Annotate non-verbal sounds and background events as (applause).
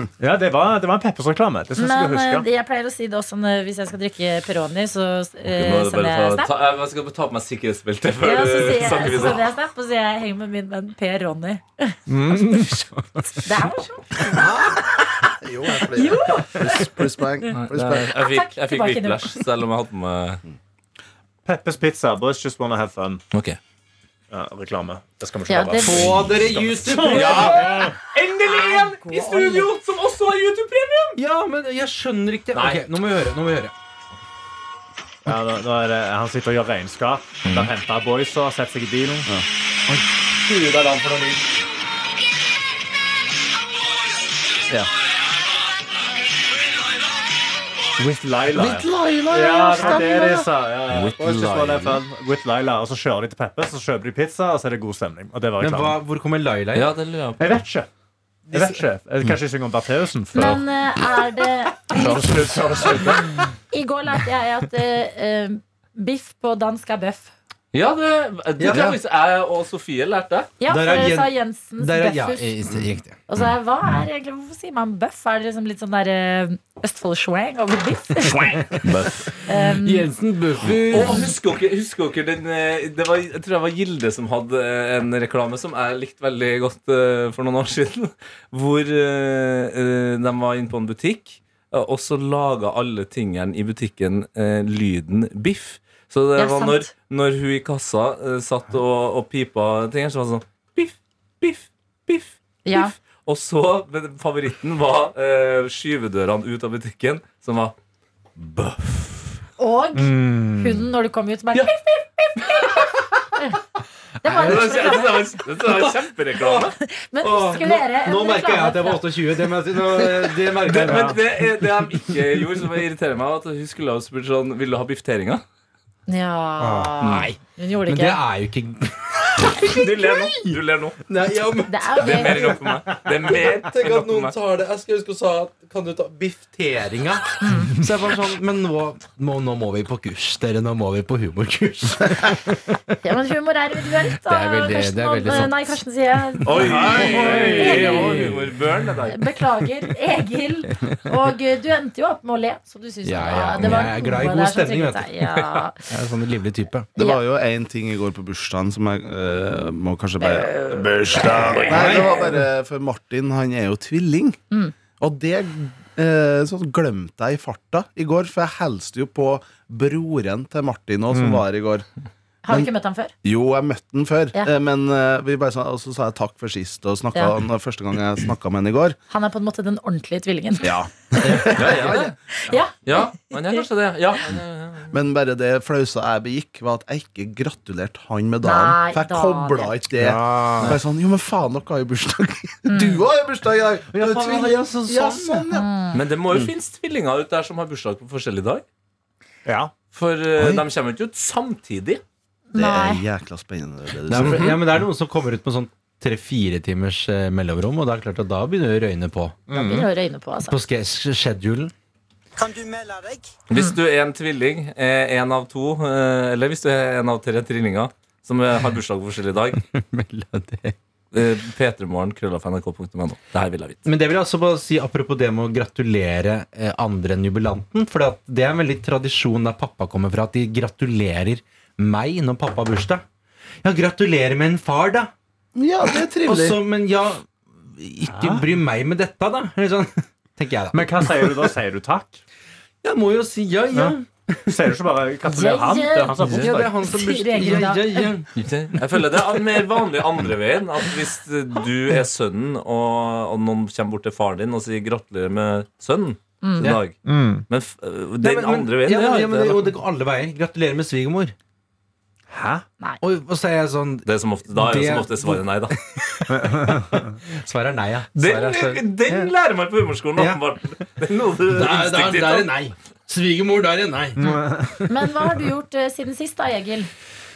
Ja, det var, det var en Peppes-reklame Det synes jeg Men du eh, husker det- jeg pleier å si det også når, hvis jeg skal drikke Peroni, så Jeg eh, må sender jeg bare ta, snap. ta, jeg skal ta på meg sikkerhetsbeltet før Ja, du så sier jeg, så (laughs) snakker sender videre. jeg snap, og så sier jeg henger med min venn Per Ronny. (laughs) Det er morsomt. Jo, jeg blir- Pluss- Plusspoeng. Plusspoeng. Jeg Takk, fikk, jeg fikk tilbake hvit nå. flash, selv om jeg hadde på meg Peppes pizza, Boys just wanna have fun Ok. ja, Reklame Det skal vi Ja, ikke det- ha Få dere YouTube! Endelig en i studio som også har YouTube-premium! Ja, men jeg skjønner ikke Nei. Ok, Nå må vi høre. nå må vi høre ja, nå, nå er det, Han sitter og gjør regnskap Han har hentet Boys og har sett seg i bilen With Laila With Laila, ja, det var det de sa ja, ja. With Boys just wanna have Laila. fun. With Laila Og så kjører de til Peppes Og så kjøper de pizza Og så er det god stemning Og det var Men reklamen hva, hvor kommer Laila inn? Ja, det lurer jeg på. Jeg vet ikke. Jeg vet ikke. Jeg Kanskje jeg synger om Bertheussen før Men eh, er det før det slutt- før det slutter. I går lærte jeg at eh, eh, biff på dansk er bøff. Ja, det, det Ja. tror jeg faktisk jeg og Sofie lærte. Ja, Der for er det Jen- sa Jensens Der er, ja, bøffhus. i- i- riktig. Og så er, hva er egentlig, Hvorfor sier man bøff? Er det liksom litt sånn der eh, Østfold-swang over biff? Um, Jensen Buffer. Og husker dere, husker dere den eh, det var, Jeg tror det var Gilde som hadde eh, en reklame som jeg likte veldig godt eh, for noen år siden. (laughs) Hvor eh, eh, de var inne på en butikk, eh, og så laga alle tingene i butikken eh, lyden biff. Så det Ja, var sant. når, når hun i kassa eh, satt og, og pipa tingene, så var det sånn biff, biff, biff. ja. biff. Og så, men favoritten var eh, skyvedørene ut av butikken, som var Og Mm. Mm. hunden når du kom ut, som er Ja. biff, biff, biff, biff, (laughs) biff. Det (laughs) var Det en var, morsom reklame. kjempereklame. Men husker dere en Nå merker jeg reklame at jeg var fra- 28. Det, mer- nå- eh, det merker Det, jeg. men det, er- det de ikke gjorde, som irriterer meg, var at hun skulle ha spurt sånn Vil du ha bifteringer? Ja. Nei, Hun gjorde Ah. men det ikke det. er jo ikke Du ler nå. Du ler nå. Nei, ja, men Det er jo Det er mer det. enn nok for meg. Det er mer enn Tenk nok at for noen meg. tar det Jeg skal huske å sa at, Kan du ta bifteringa? Så jeg bare sånn, men nå, nå, nå må vi på kurs Dere, nå må vi på humorkurs Ja, men humor er individuelt. da, Det er veldig- Karsten det er veldig og- sant. Nei, Karsten sier (laughs) jeg. Oi, oi, oi, humorbørn det der. Beklager, Egil. Og eh, du endte jo opp med å le, så du syns Ja, ja, det var men jeg er glad i noe god der som stemning, trigget vet deg. Ja. (laughs) Jeg er sånn en livlig type Det var jo én ting i går på bursdagen som jeg eh, må kanskje Eh. bare Bursdagen! Nei, det var bare For Martin, han er jo tvilling. Mm. Og det eh, sånn glemte jeg i farta i går, for jeg hilste jo på broren til Martin òg, Mm. som var her i går. Har du ikke møtt ham før? Jo, jeg møtte han før, Ja. eh, men eh, vi bare sa, og så sa jeg takk for sist. Og snakket, Ja. han var første gang jeg snakka med han i går. Han er på en måte den ordentlige (laughs) tvillingen. (laughs) Ja. Ja, ja, ja. Ja, ja, han er kanskje det. Ja. han er- Men bare det flausa jeg begikk, var at jeg ikke gratulerte han med Nei, dagen. for jeg Daniel. kobla ikke det. Bare sånn, jo, men faen, dere har jo bursdag. Mm. Du har jo bursdag i dag! Ja, Du er faen, tvilling. ja, så- Ja, sånn, sånn, ja. Men det må jo finnes tvillinger ut der som har bursdag på forskjellig dag. Ja. For eh, Oi. de kommer ikke ut samtidig. Det er nei jækla spennende. Det du det er, sier. for- ja, men det er noen som kommer ut med sånn 3-4 timers eh, mellomrom Og det er klart at da begynner det å røyne på Da begynner det å røyne på, altså. På ske- schedulen Kan du melde deg? Hvis du er en tvilling, eh, en av to, eh, eller hvis du er en av tre trillinger som eh, har bursdag på forskjellig dag Melodi. eh, P3morgen, krøllafnrk.no. Det her vil jeg vite. Men det vil jeg også bare si apropos det med å gratulere eh, andre enn jubilanten. For det er en veldig tradisjon der pappa kommer fra, at de gratulerer meg når pappa har bursdag. Ja, gratulerer med en far, da! Ja, det er Og trivelig. så, men ja Ikke bry meg med dette, da! Eller sånn, (laughs) tenker jeg, da. Men hva sier du da? Sier du takk? Jeg må jo si ja, ja. Sier du ikke bare gratulerer han? Det er han som har Ja, det er bursdag. han som har Sier bursdag. Ja, Egil da. ja, ja. Jeg føler det er mer vanlig andre veien. At hvis eh, du er sønnen, og, og noen kommer bort til faren din og sier 'gratulerer med sønnen' i dag Men f eh, den Mm. Ja, men- men- andre veien ja, det men, har ja, men, ikke- det, og det går alle veier. Gratulerer med svigermor. Hæ? Og, og så er jeg sånn det er som ofte, Da er jo Det- som ofte svaret (laughs) nei, da. Svaret er nei, ja. Den, Svaret er så- den lærer man på humorskolen, Ja. åpenbart. Det er noe du Der, der, instinktivt der er nei. Svigermor, der er nei. Men hva har du gjort eh, siden sist, da, Egil?